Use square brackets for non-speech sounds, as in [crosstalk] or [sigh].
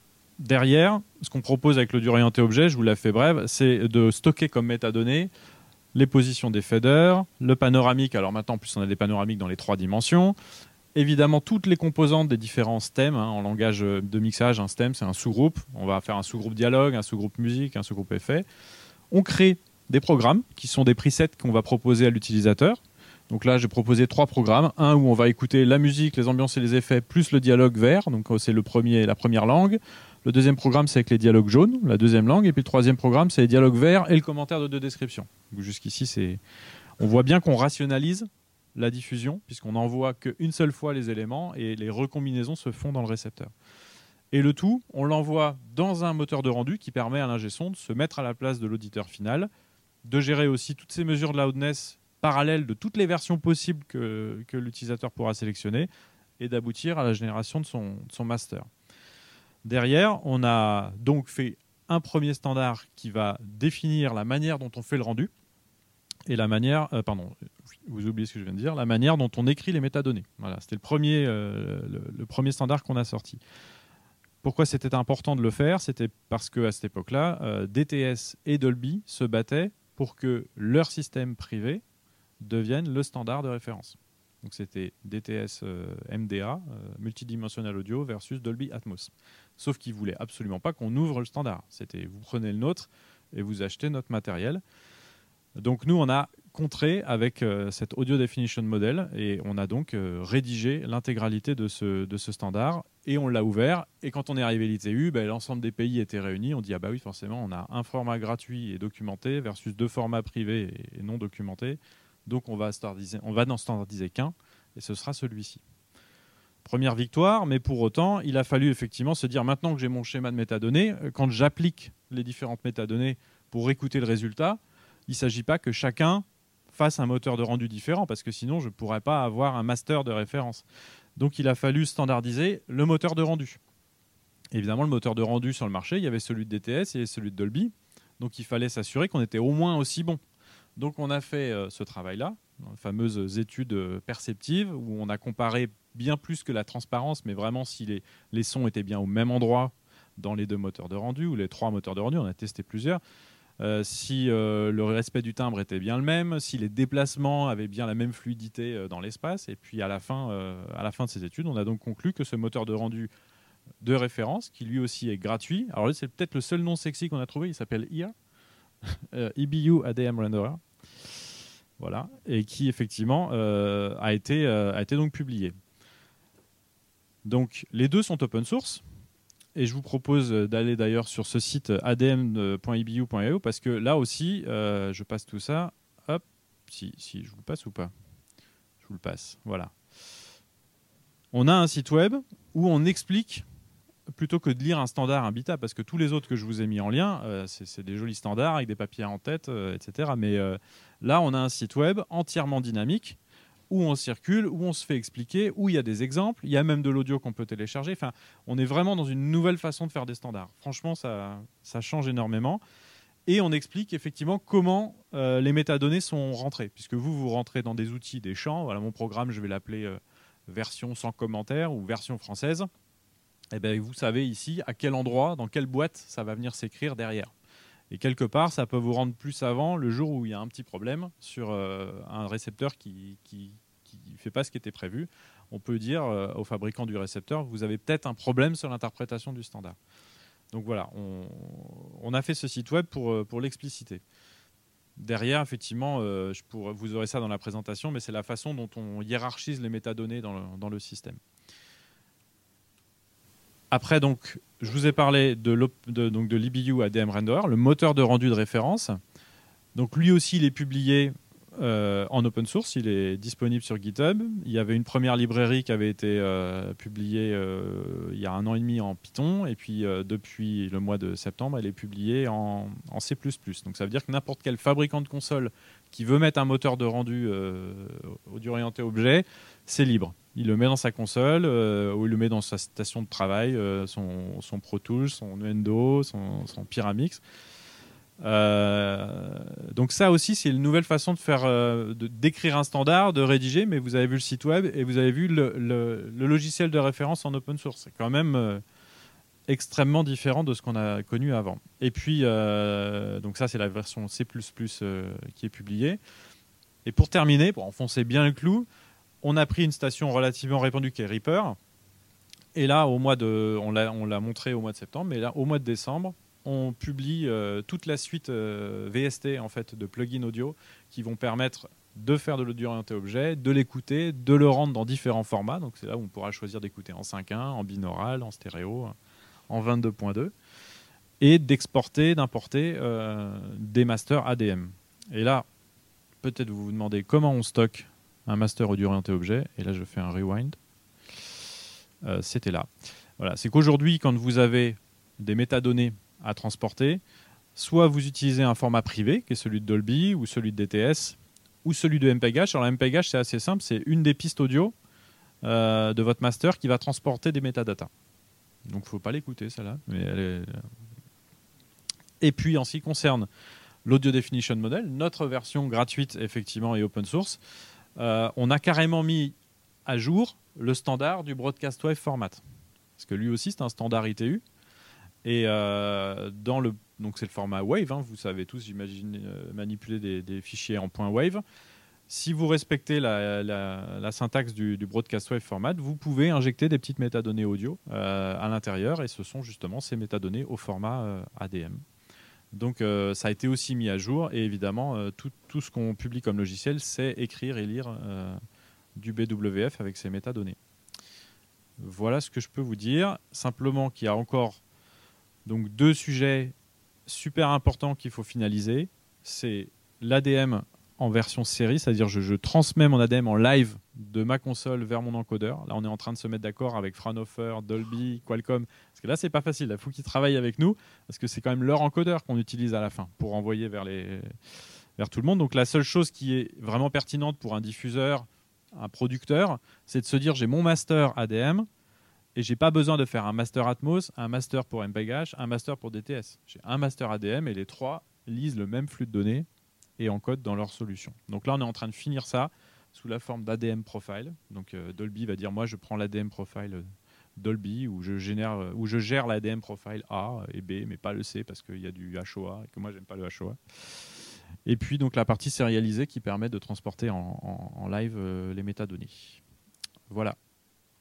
derrière, ce qu'on propose avec le dur orienté objet, je vous l'ai fait brève, c'est de stocker comme métadonnées les positions des faders, le panoramique. Alors maintenant, en plus, on a des panoramiques dans les trois dimensions évidemment toutes les composantes des différents stems. Hein, en langage de mixage, un stem, c'est un sous-groupe. On va faire un sous-groupe dialogue, un sous-groupe musique, un sous-groupe effet. On crée des programmes qui sont des presets qu'on va proposer à l'utilisateur. Donc là, j'ai proposé trois programmes. Un où on va écouter la musique, les ambiances et les effets, plus le dialogue vert. Donc euh, c'est le premier, la première langue. Le deuxième programme, c'est avec les dialogues jaunes, la deuxième langue. Et puis le troisième programme, c'est les dialogues verts et le commentaire de deux descriptions. Jusqu'ici, c'est, on voit bien qu'on rationalise la diffusion, puisqu'on n'envoie qu'une seule fois les éléments et les recombinaisons se font dans le récepteur. Et le tout, on l'envoie dans un moteur de rendu qui permet à l'ingé son de se mettre à la place de l'auditeur final de gérer aussi toutes ces mesures de loudness parallèles de toutes les versions possibles que, l'utilisateur pourra sélectionner et d'aboutir à la génération de son, de son master. Derrière, on a donc fait un premier standard qui va définir la manière dont on fait le rendu et la manière, euh, pardon, vous oubliez ce que je viens de dire, la manière dont on écrit les métadonnées. Voilà, c'était le premier, euh, le, premier standard qu'on a sorti. Pourquoi c'était important de le faire? C'était parce que à cette époque-là, euh, DTS et Dolby se battaient pour que leur système privé devienne le standard de référence. Donc c'était DTS MDA, multidimensional audio, versus Dolby Atmos. Sauf qu'ils voulaient absolument pas qu'on ouvre le standard. C'était vous prenez le nôtre et vous achetez notre matériel. Donc nous, on a contré avec euh, cet Audio Definition Model et on a donc euh, rédigé l'intégralité de ce, de ce standard et on l'a ouvert. Et quand on est arrivé à l'ITU, ben, l'ensemble des pays étaient réunis. On dit ah bah oui, forcément, on a un format gratuit et documenté versus deux formats privés et non documentés. Donc on va, standardiser, on va n'en standardiser qu'un et ce sera celui-ci. Première victoire, mais pour autant, il a fallu effectivement se dire maintenant que j'ai mon schéma de métadonnées, euh, quand j'applique les différentes métadonnées pour écouter le résultat, il ne s'agit pas que chacun fasse un moteur de rendu différent, parce que sinon je ne pourrais pas avoir un master de référence. Donc il a fallu standardiser le moteur de rendu. Évidemment, le moteur de rendu sur le marché, il y avait celui de DTS et celui de Dolby. Donc il fallait s'assurer qu'on était au moins aussi bon. Donc on a fait euh, ce travail-là, fameuses études euh, perceptives, où on a comparé bien plus que la transparence, mais vraiment si les sons étaient bien au même endroit dans les deux moteurs de rendu, ou les trois moteurs de rendu, on a testé plusieurs. Euh, si euh, le respect du timbre était bien le même, si les déplacements avaient bien la même fluidité euh, dans l'espace. Et puis à la, fin, à la fin de ces études, on a donc conclu que ce moteur de rendu de référence, qui lui aussi est gratuit, alors c'est peut-être le seul nom sexy qu'on a trouvé, il s'appelle IA, [laughs] EBU ADM Renderer. Voilà, et qui effectivement a, été, a été donc publié. Donc les deux sont open source, et je vous propose d'aller d'ailleurs sur ce site adm.ibu.io parce que là aussi, euh, je passe tout ça. Hop, si, si je vous le passe ou pas? Je vous le passe. Voilà. On a un site web où on explique plutôt que de lire un standard Imbita, parce que tous les autres que je vous ai mis en lien, euh, c'est des jolis standards avec des papiers en tête, euh, etc. Mais là, on a un site web entièrement dynamique où on circule, où on se fait expliquer, où il y a des exemples, il y a même de l'audio qu'on peut télécharger. Enfin, on est vraiment dans une nouvelle façon de faire des standards. Franchement, ça, change énormément. Et on explique effectivement comment euh, les métadonnées sont rentrées. Puisque vous, vous rentrez dans des outils, des champs. Voilà, mon programme, je vais l'appeler euh, version sans commentaire ou version française. Et eh bien, vous savez ici à quel endroit, dans quelle boîte ça va venir s'écrire derrière. Et quelque part, ça peut vous rendre plus savant le jour où il y a un petit problème sur euh, un récepteur qui ne fait pas ce qui était prévu. On peut dire euh, au fabricant du récepteur, vous avez peut-être un problème sur l'interprétation du standard. Donc voilà, on, a fait ce site web pour, euh, pour l'expliciter. Derrière, effectivement, vous aurez ça dans la présentation, mais c'est la façon dont on hiérarchise les métadonnées dans dans le système. Après, donc, je vous ai parlé de, de l'IBU ADM Renderer, le moteur de rendu de référence. Donc, lui aussi, il est publié euh, en open source, il est disponible sur GitHub. Il y avait une première librairie qui avait été euh, publiée euh, il y a un an et demi en Python, et puis depuis le mois de septembre, elle est publiée en, en, C++. Donc ça veut dire que n'importe quel fabricant de console qui veut mettre un moteur de rendu audio orienté objet, c'est libre il le met dans sa console euh, ou il le met dans sa station de travail, euh, son, Pro Tools, son Nuendo, son, Pyramix. Euh, donc ça aussi, c'est une nouvelle façon de faire, d'écrire un standard, de rédiger. Mais vous avez vu le site web et vous avez vu le, logiciel de référence en open source. C'est quand même extrêmement différent de ce qu'on a connu avant. Et puis, donc ça, c'est la version C++ qui est publiée. Et pour terminer, pour enfoncer bien le clou, on a pris une station relativement répandue qui est Reaper. Et là, on l'a montré au mois de septembre, mais là, au mois de décembre, on publie euh, toute la suite euh, VST en fait de plugins audio qui vont permettre de faire de l'audio orienté objet, de l'écouter, de le rendre dans différents formats. Donc c'est là où on pourra choisir d'écouter en 5.1, en binaural, en stéréo, en 22.2, et d'exporter, d'importer euh, des masters ADM. Et là, peut-être vous vous demandez comment on stocke un master audio orienté objet. Et là, je fais un rewind. Euh, c'était là. Voilà. C'est qu'aujourd'hui, quand vous avez des métadonnées à transporter, soit vous utilisez un format privé, qui est celui de Dolby, ou celui de DTS, ou celui de MPEG-H. Alors MPEG-H, c'est assez simple, c'est une des pistes audio euh, de votre master qui va transporter des métadatas. Donc il ne faut pas l'écouter, celle-là. Et puis en ce qui concerne l'Audio Definition Model, notre version gratuite, effectivement, et open source, euh, on a carrément mis à jour le standard du Broadcast Wave Format. Parce que lui aussi, c'est un standard ITU. Et euh, donc c'est le format Wave, hein, vous savez tous, j'imagine, euh, manipuler des, fichiers en point Wave. Si vous respectez la, syntaxe du, Broadcast Wave Format, vous pouvez injecter des petites métadonnées audio à l'intérieur, et ce sont justement ces métadonnées au format ADM. Donc euh, ça a été aussi mis à jour et évidemment euh, tout, ce qu'on publie comme logiciel c'est écrire et lire euh, du BWF avec ces métadonnées. Voilà ce que je peux vous dire. Simplement qu'il y a encore donc deux sujets super importants qu'il faut finaliser. C'est l'ADM en version série, c'est-à-dire je, je, transmets mon ADM en live de ma console vers mon encodeur. Là, on est en train de se mettre d'accord avec Fraunhofer, Dolby, Qualcomm. Parce que là, c'est pas facile. Il faut qu'ils travaillent avec nous parce que c'est quand même leur encodeur qu'on utilise à la fin pour envoyer vers, les, vers tout le monde. Donc, la seule chose qui est vraiment pertinente pour un diffuseur, un producteur, c'est de se dire j'ai mon master ADM et j'ai pas besoin de faire un master Atmos, un master pour MPEG-H, un master pour DTS. J'ai un master ADM et les trois lisent le même flux de données et encodent dans leur solution. Donc là, on est en train de finir ça sous la forme d'ADM profile. Donc euh, Dolby va dire moi je prends l'ADM profile euh, Dolby où je génère euh, où je gère l'ADM profile A et B mais pas le C parce qu'il y a du HOA et que moi j'aime pas le HOA. Et puis donc la partie sérialisée qui permet de transporter en, live les métadonnées. Voilà.